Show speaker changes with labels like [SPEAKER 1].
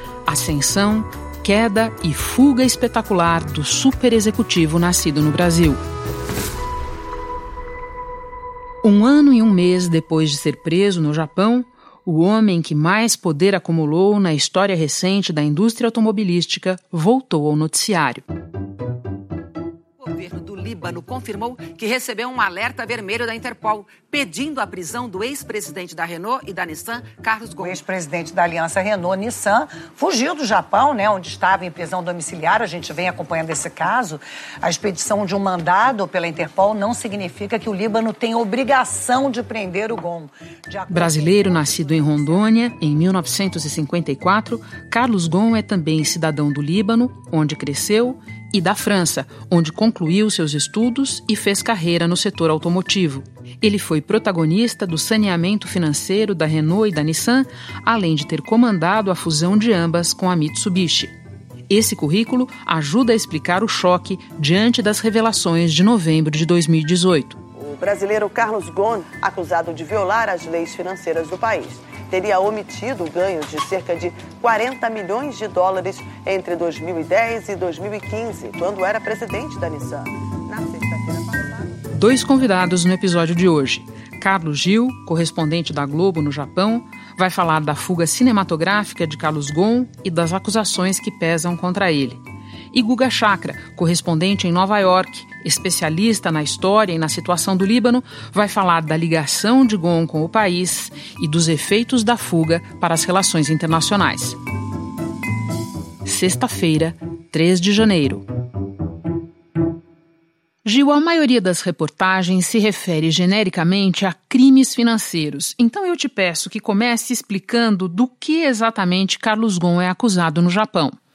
[SPEAKER 1] ascensão, queda e fuga espetacular do super executivo nascido no Brasil. Um ano e um mês depois de ser preso no Japão, o homem que mais poder acumulou na história recente da indústria automobilística voltou ao noticiário.
[SPEAKER 2] Líbano confirmou que recebeu um alerta vermelho da Interpol, pedindo a prisão do ex-presidente da Renault e da Nissan, Carlos Ghosn.
[SPEAKER 3] O ex-presidente da aliança Renault-Nissan fugiu do Japão, né, onde estava em prisão domiciliar. A gente vem acompanhando esse caso. A expedição de um mandado pela Interpol não significa que o Líbano tem obrigação de prender o Ghosn.
[SPEAKER 1] Brasileiro nascido em Rondônia em 1954, Carlos Ghosn é também cidadão do Líbano, onde cresceu e da França, onde concluiu seus estudos e fez carreira no setor automotivo. Ele foi protagonista do saneamento financeiro da Renault e da Nissan, além de ter comandado a fusão de ambas com a Mitsubishi. Esse currículo ajuda a explicar o choque diante das revelações de novembro de 2018.
[SPEAKER 4] O brasileiro Carlos Ghosn, acusado de violar as leis financeiras do país teria omitido ganhos de cerca de 40 milhões de dólares entre 2010 e 2015, quando era presidente da Nissan. Na.
[SPEAKER 1] Dois convidados no episódio de hoje. Carlos Gil, correspondente da Globo no Japão, vai falar da fuga cinematográfica de Carlos Ghosn e das acusações que pesam contra ele e Guga Chakra, correspondente em Nova York, especialista na história e na situação do Líbano, vai falar da ligação de Gon com o país e dos efeitos da fuga para as relações internacionais. Sexta-feira, 3 de janeiro. Gil, a maioria das reportagens se refere genericamente a crimes financeiros. Então eu te peço que comece explicando do que exatamente Carlos Gon é acusado no Japão.